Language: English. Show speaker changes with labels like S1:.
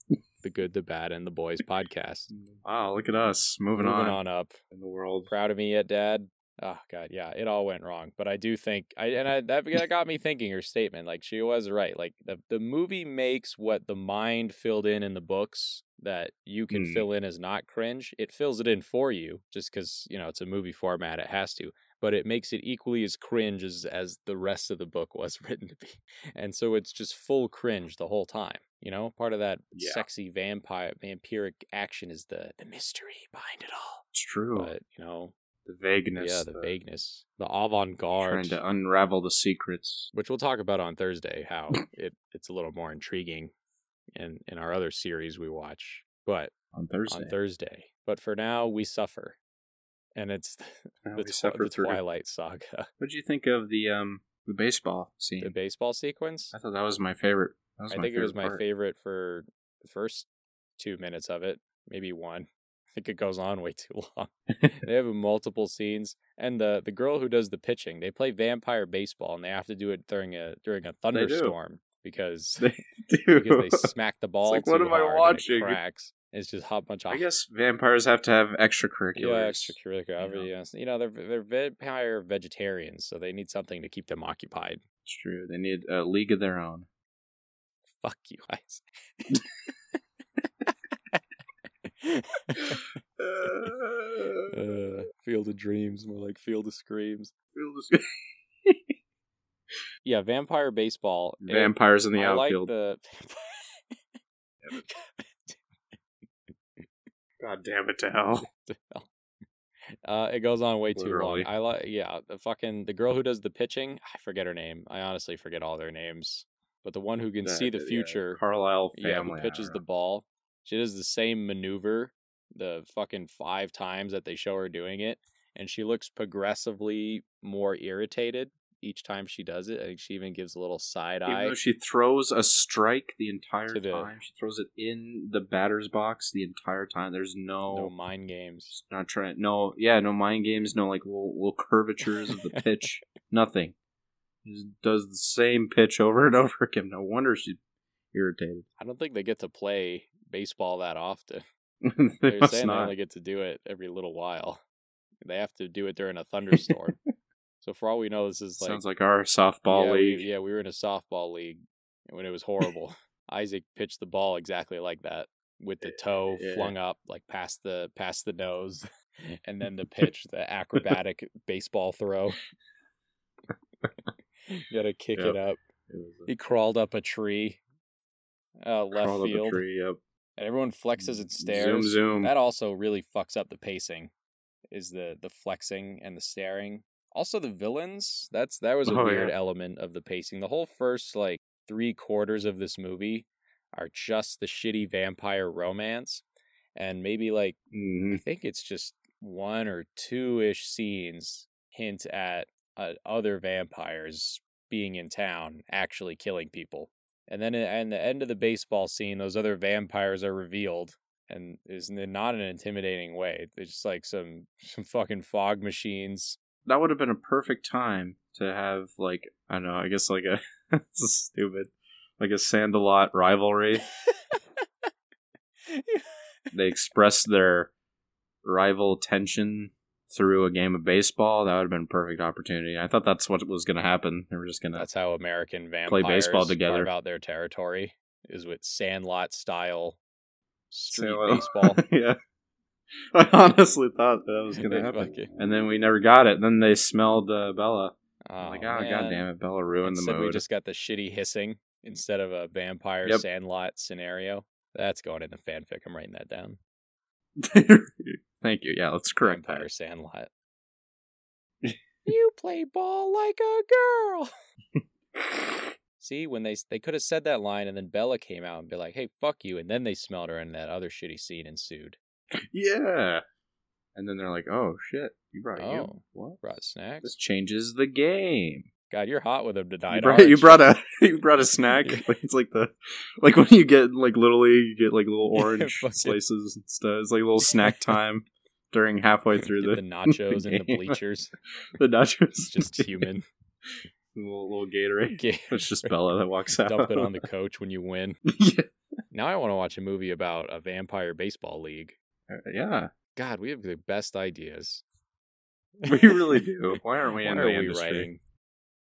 S1: the Good, the Bad, and the Boys podcast.
S2: Wow, look at us moving,
S1: Moving on.
S2: on,
S1: up,
S2: in the world.
S1: proud of me yet, Dad? Oh God, yeah, it all went wrong, but I do think I and I, that that got me thinking. Her statement, like she was right. Like the the movie makes what the mind filled in in the books that you can
S2: Hmm.
S1: fill in as not cringe. It fills it in for you, just because you know it's a movie format. It has to but it makes it equally as cringe as, as the rest of the book was written to be. And so it's just full cringe the whole time. You know, part of that
S2: Yeah.
S1: sexy vampire vampiric action is the the mystery behind it all.
S2: It's true.
S1: But you know,
S2: The vagueness.
S1: yeah,
S2: uh,
S1: the, vagueness, the avant
S2: Trying
S1: garde,
S2: to unravel the secrets.
S1: which we'll talk about on Thursday. How it it's a little more intriguing, in in our other series we watch, but
S2: On Thursday.
S1: on Thursday. But for now, we suffer, and it's
S2: Now
S1: the,
S2: we
S1: twi-
S2: suffer
S1: the
S2: through.
S1: Twilight Saga,
S2: What'd you think of the um the baseball scene?
S1: the baseball sequence.
S2: I thought that was my favorite. That was
S1: I
S2: my
S1: think it was my
S2: part.
S1: favorite for the first two minutes of it, maybe one. I think it goes on way too long. they have multiple scenes, and the the girl who does the pitching, they play vampire baseball, and they have to do it during a during a
S2: do.
S1: thunderstorm because
S2: Dude.
S1: because they smack the ball.
S2: like, what
S1: too
S2: am I
S1: hard and it
S2: watching?
S1: cracks. It's just hot much.
S2: I guess vampires have to have
S1: Yeah,
S2: extracurriculars.
S1: extracurricular.
S2: know.
S1: Yes, you know they're they're vampire vegetarians, so they need something to keep them occupied.
S2: It's true. They need a league of their own.
S1: Fuck you, Isaac. Uh, field of dreams, more like field of screams. Yeah, vampire baseball. It-
S2: Vampires in the
S1: I
S2: outfield.
S1: Like the
S2: God damn it to hell.
S1: uh, it goes on way too
S2: Literally.
S1: long. I like yeah, the fucking the girl who does the pitching. I forget her name. I honestly forget all their names. But the one who can see the future,
S2: uh, Carlisle
S1: yeah, who
S2: family. I
S1: pitches the
S2: don't
S1: ball. She does the same maneuver the fucking five times that they show her doing it, and she looks progressively more irritated each time she does it. I think she even gives a little side
S2: know. Even
S1: eye.
S2: though she throws a strike the entire
S1: To the-
S2: time, she throws it in the batter's box the entire time. There's no,
S1: No mind games.
S2: she's not trying. No, yeah, no mind games. No like little, little curvatures of the pitch. Nothing. She just does the same pitch over and over again. No wonder she's irritated.
S1: I don't think they get to play baseball that often.
S2: they
S1: They're
S2: must
S1: saying they
S2: not.
S1: only get to do it every little while. They have to do it during a thunderstorm. so for all we know, this is like
S2: Sounds like our softball
S1: yeah,
S2: league.
S1: We, yeah, we were in a softball league when it was horrible. Isaac pitched the ball exactly like that, with the toe
S2: Yeah.
S1: flung up like past the past the nose, and then the pitch, the acrobatic baseball throw. Got to kick
S2: Yep.
S1: it up.
S2: It was a-
S1: He crawled up a tree, uh, left
S2: crawled up a
S1: field,
S2: tree, yep.
S1: and everyone flexes and stares.
S2: Mm, Zoom, zoom.
S1: That also really fucks up the pacing. Is the the flexing and the staring. Also the villains. That's that was a
S2: Oh,
S1: weird
S2: yeah.
S1: element of the pacing. The whole first like three quarters of this movie are just the shitty vampire romance, and maybe like
S2: Mhm.
S1: I think it's just one or two ish scenes hint at uh, other vampires being in town, actually killing people. And then at and the end of the baseball scene, those other vampires are revealed, and is n- not in an intimidating way. They're just like some, some fucking fog machines.
S2: That would have been a perfect time to have like I don't know. I guess like a this is stupid, like a Sandalot rivalry. they express their rival tension through a game of baseball. That would have been a perfect opportunity. I thought that's what was going to happen. They were just going to
S1: That's how American vampires
S2: Play baseball together.
S1: carve out their territory is with Sandlot style street baseball.
S2: yeah. I honestly thought that was going
S1: They
S2: to happen.
S1: fucking-
S2: And then we never got it. Then they smelled uh, Bella.
S1: Oh,
S2: I'm like, oh,
S1: man.
S2: god damn it, Bella ruined
S1: Instead,
S2: the
S1: we
S2: mood.
S1: just got the shitty hissing instead of a vampire
S2: Yep.
S1: sandlot scenario. That's going in the fanfic. I'm writing that down.
S2: Thank you. Yeah, let's correct
S1: vampire
S2: that.
S1: sandlot. you play ball like a girl. See, when they they could have said that line, and then Bella came out and be like, "Hey, fuck you," and then they smelled her, and that other shitty scene ensued.
S2: Yeah. And then they're like, "Oh shit, you brought you
S1: Oh.
S2: what?
S1: Brought snacks.
S2: This changes the game."
S1: God, you're hot with them tonight.
S2: you, brought,
S1: aren't
S2: you brought a you brought a snack. it's like the like when you get like Little League, you get like little
S1: Yeah,
S2: orange
S1: fucking-
S2: slices and stuff. It's like a little snack time during halfway
S1: Get
S2: through
S1: the,
S2: the
S1: nachos and the
S2: game.
S1: bleachers.
S2: the nachos.
S1: It's just human.
S2: little, little Gatorade.
S1: Get-
S2: It's just Bella that walks out.
S1: Dump it on the coach when you win.
S2: yeah.
S1: Now I want to watch a movie about a vampire baseball league.
S2: yeah,
S1: God, we have the best ideas.
S2: we really do. Why aren't we
S1: Why
S2: in
S1: are
S2: Oh, the
S1: we
S2: industry?
S1: writing